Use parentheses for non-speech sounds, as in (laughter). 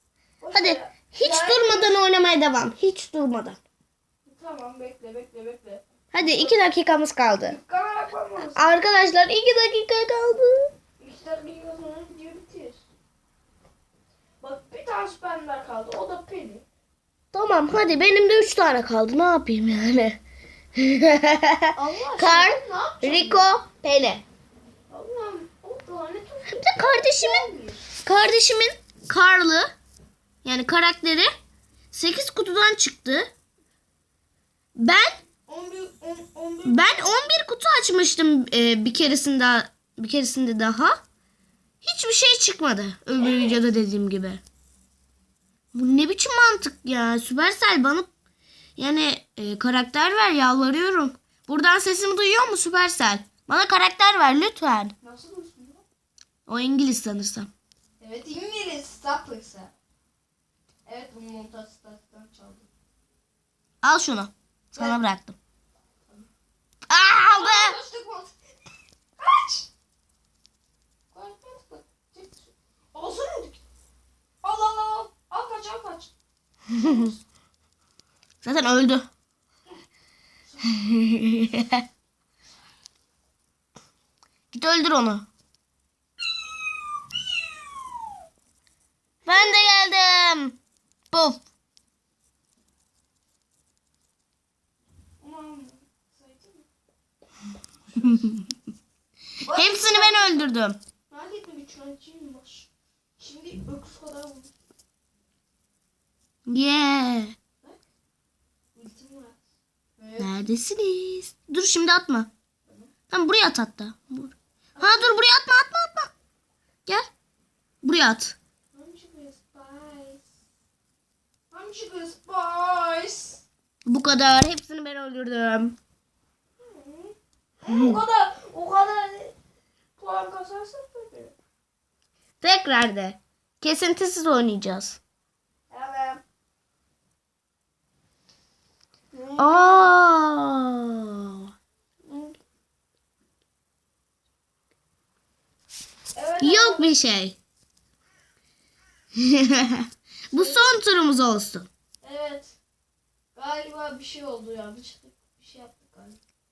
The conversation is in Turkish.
Boş Hadi ver. hiç Yani- durmadan oynamaya devam. Hiç durmadan. Tamam bekle bekle bekle. Hadi iki dakikamız kaldı. Kamera koymalısın. Arkadaşlar iki dakika kaldı. İki dakika sonra video bitir. Bak bir tane süperler kaldı. O da Penny. Tamam hadi benim de üç tane kaldı. Ne yapayım yani? (laughs) Allah Kar? Rico, Pele. Allah'ım o tane Bir de kardeşimin kardeşimin Karlı yani karakteri 8 kutudan çıktı. Ben 11 10 11 ben 11 kutu açmıştım e, bir keresinde bir keresinde daha. Hiçbir şey çıkmadı. Öbür videoda dediğim gibi. Bu ne biçim mantık ya? Supercell bana yani e, karakter ver yalvarıyorum. Buradan sesimi duyuyor mu Supercell? Bana karakter ver lütfen. Nasıl olsun ya? O İngiliz sanırsam. Evet İngiliz Staplers'a. Evet bunu montaj stat'tan çaldım. Al şunu. Sana Evet. bıraktım. Aa, aldı. Kaç! Ödük. Al al al. Al kaç al kaç. (laughs) Zaten öldü. (laughs) Git öldür onu. Ben de geldim. Puf. (laughs) Hepsini ben öldürdüm. Merak etme bir çöncüğüm var. Şimdi öküz kadar oldu. Yeah. Ultim var. Evet. Neredesiniz? Dur şimdi atma. Tamam buraya at hatta. Bur- Ha dur buraya atma atma atma. Gel. Buraya at. Bu kadar. Hepsini ben öldürdüm. Ama o kadar o kadar puan kasarsak tabii. Tekrar de. Kesintisiz oynayacağız. Evet. Aa. Evet. Yok bir şey. (laughs) Bu son turumuz olsun. Evet. Galiba bir şey oldu ya. Bir şey, yaptık galiba.